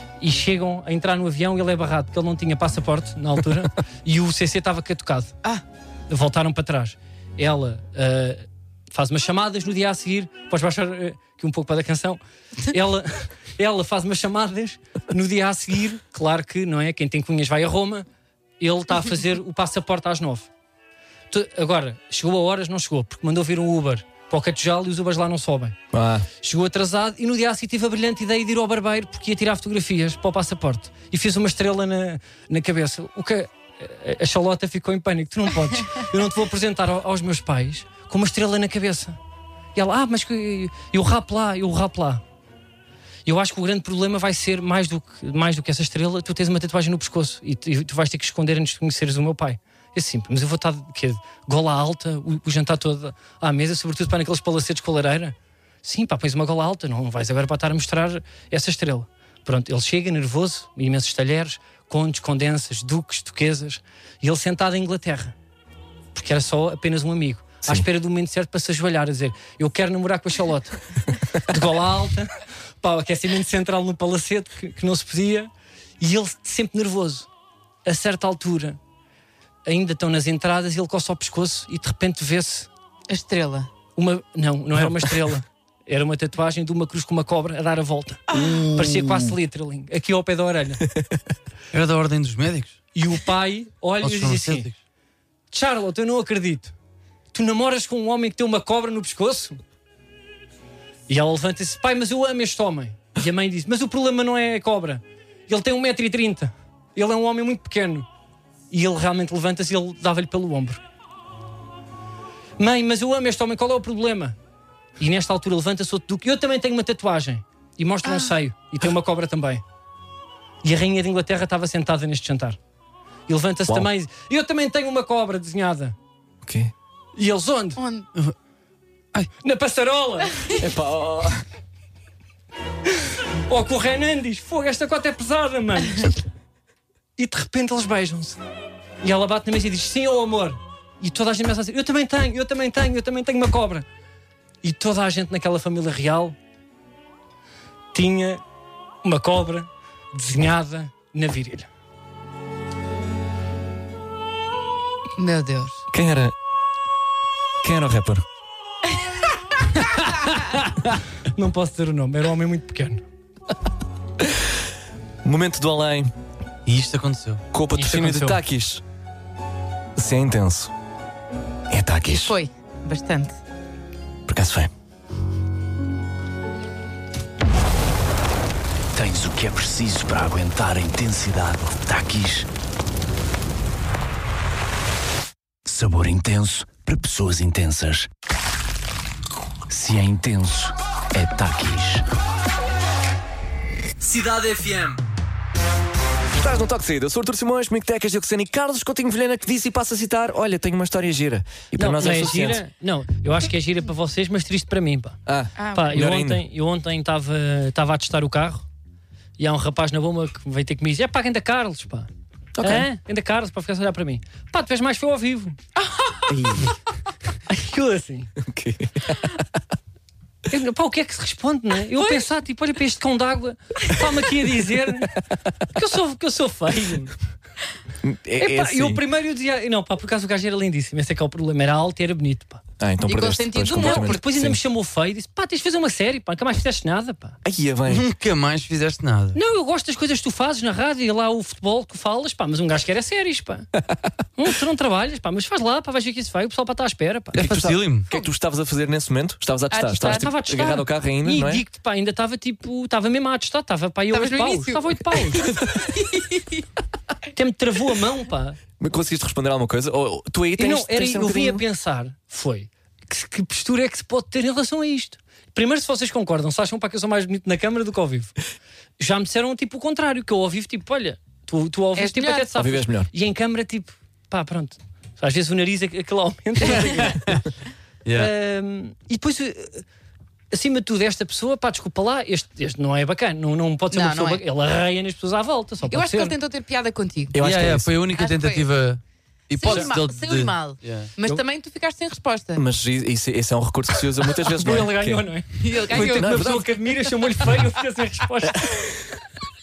e chegam a entrar no avião e ele é barrado, porque ele não tinha passaporte na altura e o CC estava catucado. Ah. Voltaram para trás. Ela ah, faz umas chamadas no dia a seguir, podes baixar eh, aqui um pouco para a canção. Ela, ela faz umas chamadas no dia a seguir, claro que não é? Quem tem cunhas vai a Roma, ele está a fazer o passaporte às nove. Tu- Agora, chegou a horas, não chegou, porque mandou vir um Uber para o Catejal e os Ubers lá não sobem. Ah, Chegou atrasado e no dia a seguir tive a brilhante ideia de ir ao barbeiro porque ia tirar fotografias para o passaporte e fiz uma estrela na, na cabeça. O que a- a Charlota ficou em pânico. Tu não podes, eu não te vou apresentar ao- aos meus pais com uma estrela na cabeça. E ela, ah, mas que- eu rapo lá, eu rapo lá. Eu acho que o grande problema vai ser, mais do que, mais do que essa estrela, tu tens uma tatuagem no pescoço e tu, e tu vais ter que esconder antes de conheceres o meu pai. É simples, mas eu vou estar quê? gola alta, o, o jantar todo à mesa, sobretudo para naqueles palacetes com a lareira. Sim, pá, pões uma gola alta, não vais agora para estar a mostrar essa estrela. Pronto, ele chega nervoso, imensos talheres, condes, condensas, duques, duquesas, e ele sentado em Inglaterra, porque era só apenas um amigo, à espera do momento certo para se ajoelhar, a dizer: Eu quero namorar com a Charlotte. de gola alta, pá, aquecimento central no palacete, que, que não se podia, e ele sempre nervoso. A certa altura, ainda estão nas entradas, e ele coça o pescoço e de repente vê-se A estrela. uma. Não, não era uma estrela. Era uma tatuagem de uma cruz com uma cobra a dar a volta. Parecia quase literally, aqui ao pé da orelha. Era da ordem dos médicos? E o pai olha Ou e dos diz assim: farmacêuticos? Charlotte, eu não acredito. Tu namoras com um homem que tem uma cobra no pescoço? E ela levanta-se: Pai, mas eu amo este homem. E a mãe diz: Mas o problema não é a cobra. Ele tem 1,30m. Ele é um homem muito pequeno. E ele realmente levanta-se e ele dava-lhe pelo ombro. Mãe, mas eu amo este homem, qual é o problema? E nesta altura levanta-se outro duque. Eu também tenho uma tatuagem. E mostra um seio. E tem uma cobra também. E a rainha de Inglaterra estava sentada neste jantar. E levanta-se Uau. também e diz, Eu também tenho uma cobra desenhada. o quê? E eles onde? Onde? Na passarola! Epá, ó. Ou com o Renan diz: Fogo, esta cota é pesada, mano. e de repente eles beijam-se. E ela bate na mesa e diz: Sim, ou amor. E toda a gente começa a dizer: Eu também tenho, eu também tenho, eu também tenho uma cobra. E toda a gente naquela família real tinha uma cobra desenhada na virilha. Meu Deus. Quem era? Quem era o rapper? Não posso dizer o nome, era um homem muito pequeno. Momento do além, E isto aconteceu. com o patrocínio de aconteceu. Takis. Se é intenso, é Takis. Foi. Bastante. Por acaso foi. Tens o que é preciso para aguentar a intensidade de Takis. Sabor intenso para pessoas intensas. Se é intenso, é Takis. Cidade FM. Estás no Toque de Saída. Eu sou Artur Simões, Mico Tecas, Diocesano e Carlos Coutinho Vilhena que disse e passa a citar: Olha, tenho uma história gira. E para não, nós não é é suficiente. gira, não, eu acho que é gira para vocês, mas triste para mim, pá. Ah, Ah, Pá, eu Melhor ainda. ontem eu ontem estava estava a testar o carro e há um rapaz na bomba que veio ter comigo e diz: É pá, anda Carlos, pá. Ok. É? Anda Carlos, para ficar a olhar para mim. Pá, tu vês mais foi ao vivo. Aquilo assim. ok. Eu, pá, o que é que se responde, não é? Eu a pensar, tipo, olha para este cão d'água, está-me aqui a dizer que eu sou, que eu sou feio. É, é É, pá, assim. Eu primeiro eu dizia: Não, pá, por acaso o gajo era lindíssimo. Esse é que é o problema, era alto e era bonito, pá. Ah, então E com perdeste sentido depois de Não, Completamente. completamente. porque depois ainda Sim. me chamou feio e disse: Pá, tens de fazer uma série, pá, nunca mais fizeste nada, pá. Aí é bem. Nunca mais fizeste nada. Não, eu gosto das coisas que tu fazes na rádio e lá o futebol que falas, pá, mas um gajo quer é séries, pá. Hum, tu não trabalhas, pá, mas faz lá, pá, vais ver que isso vai, o pessoal para estar à espera, pá. É facílimo. O que é que tu estavas a fazer nesse momento? Estavas a testar? testar. Estavas tipo, Estava a testar. agarrado ao carro ainda, e não é? digo-te, pá, ainda estava tipo, estava mesmo a testar, estava pá, aí a Estavas 8 no paus, início. estava 8 paus. Até me travou a mão, pá. Mas Conseguiste responder alguma coisa? Ou tu aí Eu tens, não, era, tens de ser um eu vim a bocadinho- pensar, foi, que, que postura é que se pode ter em relação a isto? Primeiro, se vocês concordam, se acham para que eu sou mais bonito na câmara do que ao vivo, já me disseram tipo o contrário, que eu ao vivo, tipo, olha, tu, tu ao vivo, És tipo, melhor. até te Ao safas. vivo és melhor. E em câmara, tipo, pá, pronto. Às vezes o nariz aqu- aquele aumenta. Yeah. Ahm, e depois eh, acima de tudo, esta pessoa, pá, desculpa lá, este, este não é bacana, não, não pode ser uma Não, pessoa não é. bacana. Ele arreia nas pessoas à volta, só Eu pode acho que ser. ele tentou ter piada contigo. Eu acho Yeah, que é yeah, isso. foi a única Acho que foi. tentativa. Saiu Hipótese mal, dele saiu de- mal. Yeah. Mas também tu ficaste sem resposta. Hum. Mas i- isso- esse é um recurso que se usa muitas vezes, não é? Ele ganhou, Que não é? E Foi ele ganhou. tipo uma é pessoa verdade. que admira, chamou-lhe feio, ele fez a resposta. é-